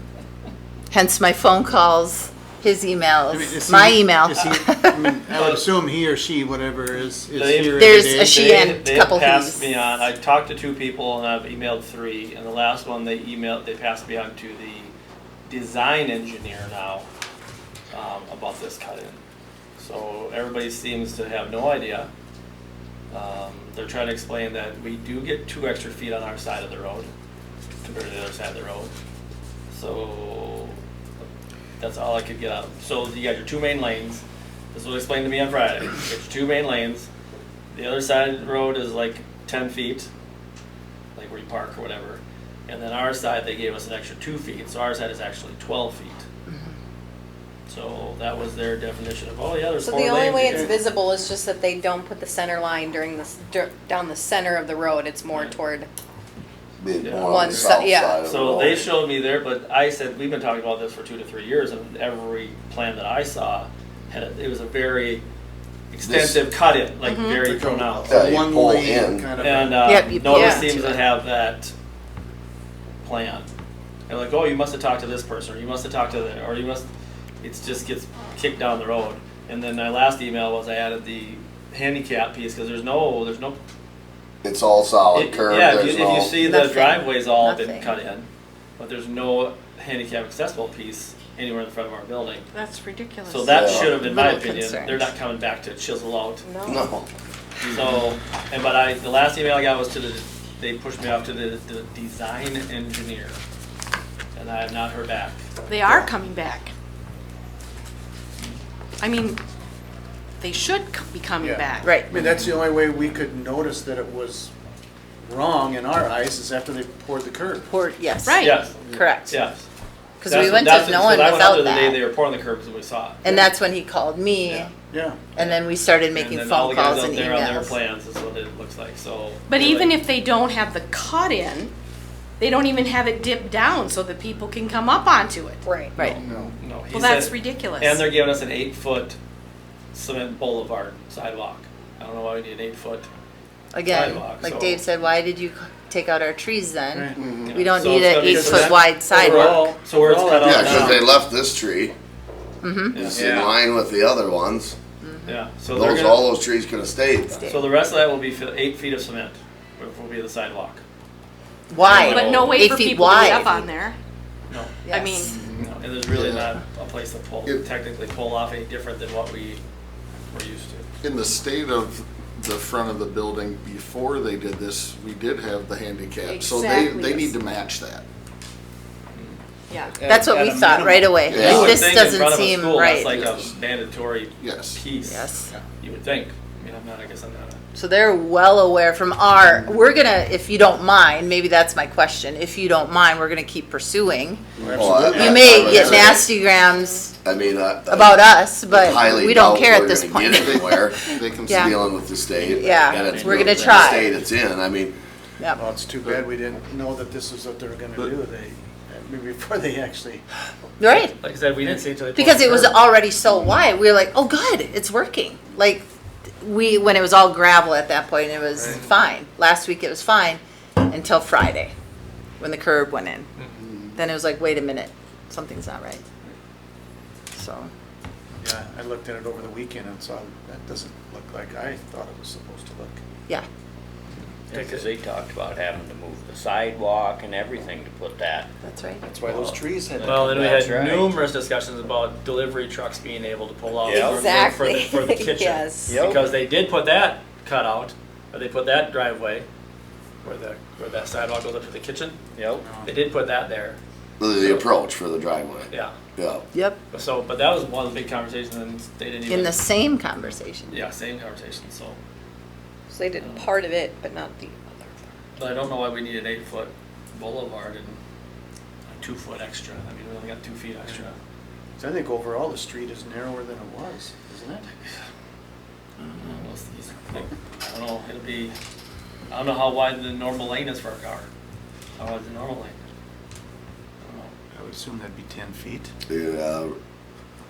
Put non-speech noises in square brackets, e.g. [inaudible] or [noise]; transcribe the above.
Hence my phone calls, his I mean, is emails, he- my email. [laughs] is he- I mean, I would assume he or she, whatever, is, is They- here There's every a day. she They- and they couple passed he's. me on. I talked to two people and I've emailed three, and the last one they emailed, they passed me on to the design engineer now um, about this cut-in. So everybody seems to have no idea. Um, they're trying to explain that we do get two extra feet on our side of the road compared to the other side of the road. So that's all I could get out. of So you got your two main lanes. This was explained to me on Friday. You got your two main lanes. The other side of the road is like ten feet, like where you park or whatever. And then our side, they gave us an extra two feet, so our side is actually twelve feet. So that was their definition of, oh yeah, there's So four the lanes. only way you it's can- visible is just that they don't put the center line during this, dur- down the center of the road, it's more Yeah. toward, Bit Yeah. more on One the si- south yeah. side of the So they road. showed me there, but I said, we've been talking about this for two to three years, and every plan that I saw had, a- it was a very extensive cut-in, like very thrown out. Yeah, you One pull lane in. kind of. And, Yep, you- uh, no one Mm-hmm. yeah. seems to have that plan. They're like, oh, you must have talked to this person, or you must have talked to the, or you must, it just gets kicked down the road. And then my last email was I added the handicap piece, because there's no, there's no It's all solid it- curb, Yeah, if there's you, if no. you see the Nothing. driveway's all been Nothing. cut in, but there's no handicap accessible piece anywhere in front of our building. That's ridiculous. So that Yeah. should have, in my Little opinion, concerned. they're not coming back to chisel out. no. [laughs] No, So, and but I, the last email I got was to the, they pushed me off to the, the design engineer. And I have not heard back. They are coming back. I mean, they should c- be coming Yeah. back. Right. I mean, that's the only way we could notice that it was wrong in our eyes is after they poured the curb. Or, yes. Right. Yes, Correct. yes. Because That's- we went that's- to so no one I went out without there The day that. they were pouring the curbs and we saw it. And that's when he called me Yeah. Yeah. and then we started And making then all phone the guys calls out and there on their emails. plans is what it looks like, so. But they're even like- if they don't have the cut in, they don't even have it dipped down so that people can come up onto it. Right. Right. No. No, he Well, that's said- ridiculous. And they're giving us an eight-foot cement boulevard sidewalk. I don't know why we need an eight-foot. Mm-hmm. Again, Sidewalk, like so- Dave said, why did you c- take out our trees Right. then? you We know, don't so need it's an gonna be- eight so foot that- wide Mm-hmm. sidewalk. overall- So where it's cut overall, yeah, off because they now. left this tree, it's in Oh, Yeah. line with the other ones. Yeah, so they're Those, all gonna, those trees could have stayed. so the rest of that will be fi- eight feet of cement, will will be the sidewalk. Wide. But no way Eight for feet people to wide. get up on there. No, I mean, Mm-hmm. no, and there's really not Yeah. a place to pull, If- technically pull off any different than what we were used to. In the state of the front of the building, before they did this, we did have the handicap, so they, Exactly, they yes. need to match that. yeah. That's what At we a thought minimum. right away. Yeah. You would This think in doesn't front of a seem school, right. That's Yes. like a mandatory Yes. piece. Yes. You would think. I mean, I'm not, I guess I'm not a So they're well aware from our, we're gonna, if you don't mind, maybe that's my question, if you don't mind, we're gonna keep pursuing. Well, I- Absolutely. You I- I may would get say- nasty grams I mean, I, I about us, but highly we don't doubt care at we're this gonna point. [laughs] Get anywhere. They can Yeah. Dealing with the state. Yeah, and it's we're gonna really the try. State it's in. I mean, Well, Yep, it's too bad we didn't know that this is what they were gonna do. They, I mean, before they actually. right, Like I said, we didn't see it till they pulled because the it was curb. already so wide, we were like, oh, good, it's working. Like, we, when it was all gravel at that point, it was Right. fine. Last week it was fine until Friday, when the curb went in. Mm. Then it was like, wait a minute, something's not right. So, Yeah, I looked at it over the weekend and saw that doesn't look like I thought it was supposed to look. yeah, Because they talked about having to move the sidewalk and everything to put that. that's right. That's why those trees had. Well, then we That's had right. numerous discussions about delivery trucks being able to pull out Yeah. for- for, the, Exactly, for [laughs] the kitchen. [laughs] yes. Yep. Because they did put that cutout, or they put that driveway where the where that sidewalk goes up to the kitchen. Yep. They did put that there. the, the approach for the driveway. Yeah. Yeah. Yep. So, but that was one big conversation, and they didn't even. In the same conversation. yeah, same conversation. So, So they did part of it, but not the other. but I don't know why we need an eight foot boulevard and a two foot extra. I mean, we only got two feet extra. So I think overall, the street is narrower than it was, isn't it? I don't know, it'll be, I don't know how wide the normal lane is for a car. How wide's the normal lane? I don't know. I would assume that'd be ten feet. Yeah, uh,